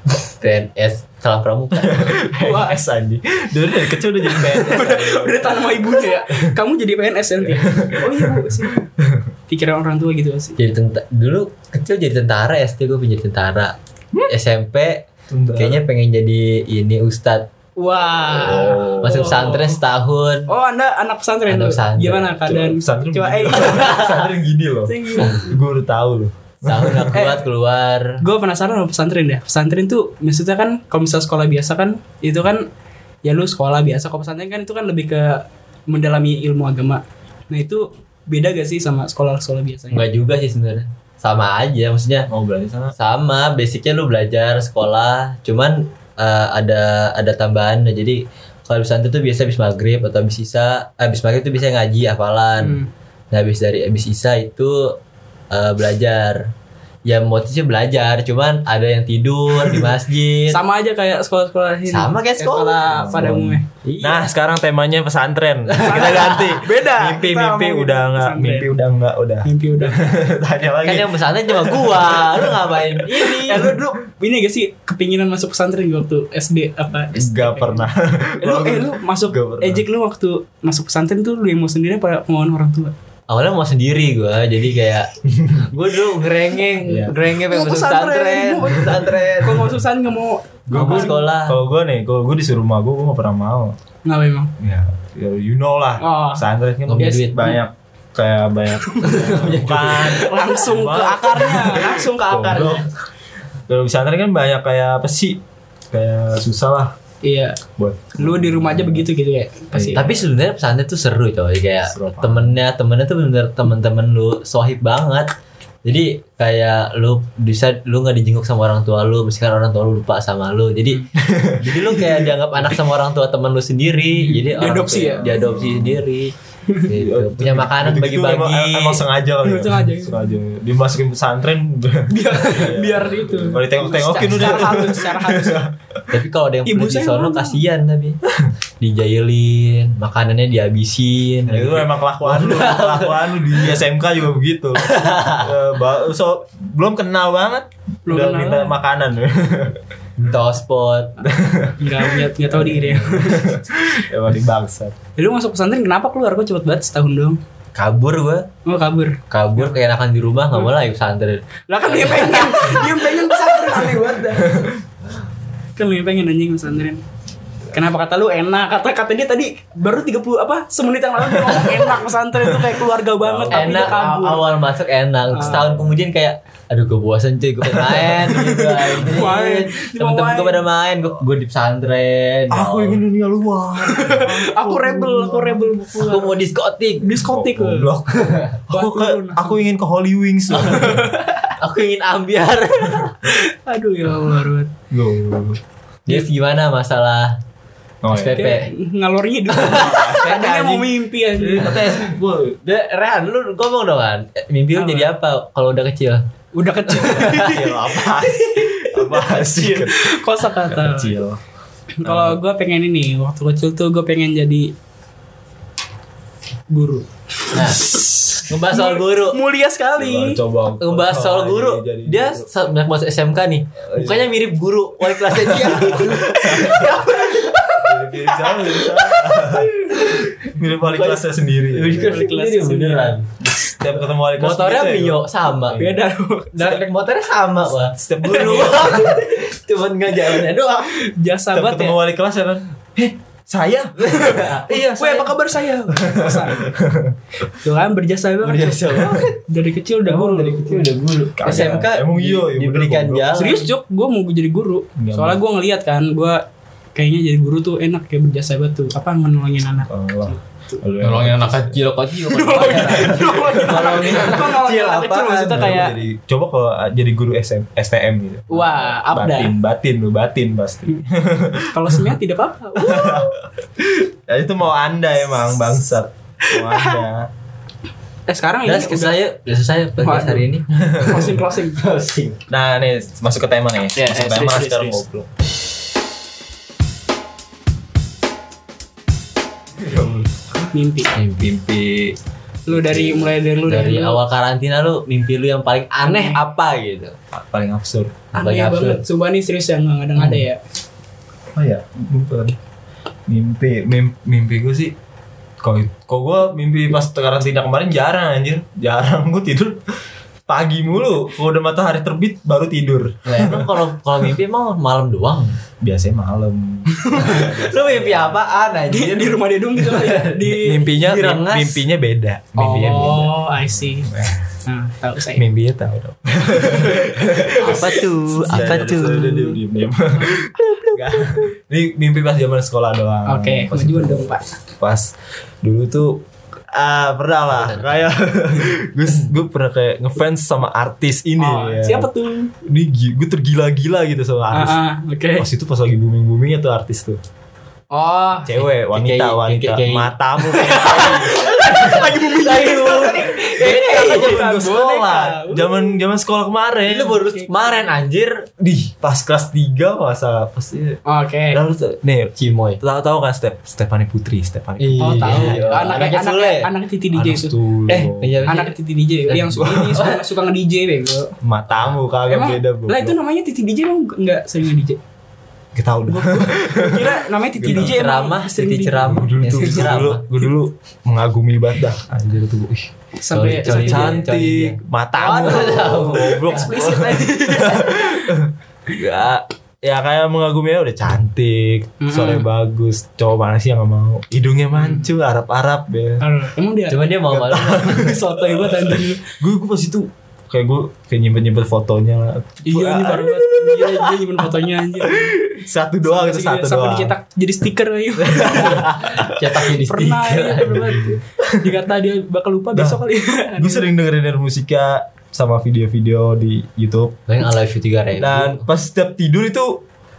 PNS salah pramuka. PNS anjing dari dari kecil udah jadi PNS Udah tanam sama ibunya ya. Kamu jadi PNS nanti. Oh iya Bu sih. Pikiran orang tua gitu sih. Jadi tentara dulu kecil jadi tentara SD gue penjahit tentara. SMP Tentara. kayaknya pengen jadi ini ustad Wah. masuk pesantren setahun Oh, Anda anak pesantren. Oh. Anak tuh. pesantren. Gimana keadaan? pesantren Coba eh gini loh. pesantren gini loh gue udah tahu loh setahun gak kuat keluar gue penasaran sama pesantren ya pesantren tuh maksudnya kan kalau misal sekolah biasa kan itu kan ya lu sekolah biasa kalau pesantren kan itu kan lebih ke mendalami ilmu agama nah itu beda gak sih sama sekolah-sekolah biasanya Enggak juga sih sebenarnya. Sama aja maksudnya. mau berani sana Sama, basicnya lu belajar sekolah, cuman eh, ada ada tambahan. Nah, Jadi kalau di pesantren tuh biasa habis maghrib atau habis isa, habis maghrib tuh bisa ngaji hafalan. Hmm. Nah, habis dari habis isa itu eh, belajar. ya motivasinya belajar cuman ada yang tidur di masjid Sama aja kayak sekolah-sekolah ini. Iya. Sama kayak sekolah. pada umumnya. iya. Nah, sekarang temanya pesantren. Kita ganti. Beda. Kita Mimpi-mimpi ngomongin udah enggak, pesantren. mimpi udah enggak, udah. Mimpi udah. Tanya lagi. kan yang pesantren cuma gua lu ngapain ini eh lu dulu ini gak sih kepinginan masuk pesantren gak waktu SD apa? Enggak pernah. Eh, lu eh lu masuk Nggak pernah. ejek lu waktu masuk pesantren tuh lu yang mau sendiri apa kemauan orang tua? awalnya mau sendiri gua jadi kayak gua dulu ngerengeng ngerengeng pengen Mau Iya, masuk pesantren, pesantren mau pesantren Kok mau susah nggak mau gua mau sekolah Kalau gue nih, kalau gue disuruh sama gue, gue gak pernah mau. nggak memang? Ya, ya you know lah. Oh. Pesantren kan Nggak punya bias- duit. banyak kayak banyak bukan Langsung ke akarnya, langsung ke akar. Goblok. Kalau pesantren kan banyak kayak apa sih? Kayak susah lah Iya. buat Lu di rumah aja begitu gitu ya. Pasti. tapi sebenarnya pesantren tuh seru coy kayak Seru apa? temennya temennya tuh bener temen-temen lu sohib banget jadi kayak lu bisa lu nggak dijenguk sama orang tua lu misalkan orang tua lu lupa sama lu jadi jadi lu kayak dianggap anak sama orang tua temen lu sendiri jadi orang Diadopsi tua- ya? diadopsi sendiri gitu. Eh, punya makanan Gitu-gitu bagi-bagi gitu emang, emang sengaja kali ya. Sengaja. sengaja dimasukin pesantren biar biar itu. kalau ditengok-tengokin udah Secara halus, secara halus. tapi kalau ada yang Ibu perlu di saya sono ngomong. kasihan tapi dijailin makanannya Iya, dihabisin Ya, itu emang kelakuan lu, kelakuan lu di SMK juga begitu. Eh, ba- so, belum kenal banget, Belum udah kenal minta banget. makanan. tospot Enggak punya enggak tahu diri ya. Emang di bangsat. Ya, Lu masuk pesantren kenapa keluar kok cepet banget setahun dong? kabur gua Mau kabur. kabur keenakan di rumah nggak mau lagi pesantren Lah kan dia pengen, dia pengen pesantren aneh banget. dah. Kan dia pengen anjing pesantren. Kenapa kata lu enak? Kata kata dia tadi baru 30 apa semenit yang lalu dia ngomong enak pesantren itu kayak keluarga banget tapi dia enak aw- kabur. awal masuk enak setahun kemudian kayak aduh gue bosen cuy gue pengen main gitu Main. temen-temen gue pada main gue gue di pesantren Aku Ya ingin dunia luar. Aku rebel, aku rebel buku. Allah. aku mau diskotik diskotik lu. Oh, Goblok. aku ke, aku ingin ke Holy Wings. aku ingin ambiar Aduh ya Allah, Ruth. Goblok. dia gimana masalah Oh, SPP Kayak ngalor ngidul. Tadinya mau mimpi aja. Gue Deh, Rehan, lu ngomong dong kan Mimpi lu Apa? jadi apa kalau udah kecil? Udah kecil. kecil apa sih? Apa sih? Kosa kata. Kecil. Kalau gue pengen ini waktu kecil tuh gue pengen jadi guru. Nah, ngebahas soal guru Mulia sekali. Coba. Oh, iya, Ngebahas soal guru Dia sa- masuk SMK nih Mukanya mirip guru Wali kelasnya dia Mirip sama, mirip sama. Mirip wali kelasnya sendiri. Wali kelas Jadi beneran. Setiap ketemu wali kelas Motornya gitu ya, Mio gua- sama. Beda loh. Dan naik motornya sama, Pak. Setiap Guru. Cuman enggak jalannya doang. Jasa setiap banget ya. ketemu wali kelas ya kan. Heh, saya. iya, Weh apa kabar saya? Kosa. Tuh kan berjasa banget. Biasa. Dari kecil udah guru. udah guru. SMK Emang iya, di- iya bener, diberikan goblok. jalan. Serius Jok, gue mau jadi guru. Enggak Soalnya gue ngeliat kan, gue kayaknya jadi guru tuh enak kayak berjasa banget tuh. Apa ngenolongin anak? Allah. Gitu. Nolongin anak kecil kok kecil. Oh, iya. Nolongin Oh, iya. anak Kok ngenolongin anak kecil kecil apaan? maksudnya kayak jadi, coba kalau uh, jadi guru SM, STM gitu. Wah, up dah. batin, batin lu batin pasti. kalau semuanya tidak apa-apa. Uh. Ya, itu mau Anda emang bangsat. Mau Anda. Eh sekarang ini Das ke saya, das ke saya Waduh. podcast hari ini. closing closing. Nah, nih masuk ke tema nih. Ya, masuk eh, ke tema serius, sekarang serius. goblok. Mimpi. Mimpi Lu dari mulai dari lu Dari lu. awal karantina lu mimpi lu yang paling aneh apa gitu? paling absurd. aneh Paling banget. Coba nih serius yang nggak ada nggak ada ya. Oh ya, lupa tadi. Mimpi, mimpi, mimpi gue sih. Kalau kok gue mimpi pas karantina kemarin jarang anjir, jarang gue tidur pagi mulu. Kalau udah matahari terbit baru tidur. Lah, emang kalau kalau mimpi emang malam doang. Biasanya malam. Lu mimpi apaan Di, anjir? di rumah dia dong gitu kali ya. Di mimpinya di rengas. mimpinya beda. Mimpinya beda. Oh, I see. Nah, tahu saya. Mimpinya tahu dong. Apa tuh? Apa Udah, udah, tuh? udah, diem, diem, diem. Enggak. Ini mimpi pas zaman sekolah doang. Oke, Pas majuan dong, Pak. pas dulu tuh ah pernah lah kayak gue gue pernah kayak ngefans sama artis ini Oh, ya. siapa tuh? ini gue tergila-gila gitu sama Ah, artis ah, oke. pas itu pas lagi booming boomingnya tuh artis tuh Oh, Cewek, wanita, Kayak- wanita. kayak- kayak- Matamu lagi bumi lagi. Kayaknya kan zaman Iya, sekolah. Zaman zaman sekolah kemarin. Lu baru kemarin anjir. di pas kelas 3 masa pasti. oke. Eh. Lalu tuh, nih Cimoy. tahu tahu kan Step Stefani Putri, Stefani. Oh, tahu. Iya. Anak Anaknya anak Sule. anak Titi DJ itu. Eh, iya Anak anak Titi DJ yang suka ini suka, suka nge-DJ bego. matamu kagak Emang- beda, Bu. Lah itu namanya Titi DJ emang enggak sering nge-DJ. kita udah. Gua Kira namanya Titi Titi DJ emang ceramah, sering Titi di- ceramah. Gue dulu Ya, tuh, sering gue dulu, ceramah. gue dulu mengagumi banget dah Anjir tuh ih, sampai Sorry, sorry. sampai Cantik, matamu Goblok eksplisit lagi. Ya, ya kayak mengagumi aja udah cantik Mm-mm. Suaranya bagus Cowok mana sih yang gak mau Hidungnya mancung, Arab-Arab ya Aduh, Emang dia Cuma dia mau malu. sotoy banget anjing. Gue gue pas itu Kayak gue kayak nyimpen-nyimpen fotonya lah Iya ini baru banget. Iya dia nyimpen fotonya anjir. Satu doang itu Sampai- satu sampai doang dicetak jadi stiker lagi. Cetak jadi Pernah stiker. ya bener banget. Dikata dia bakal lupa Dah. besok kali. Gue sering dengerin dari musika Sama video-video di Youtube Yang I love you 3000. gitu. Dan pas setiap tidur itu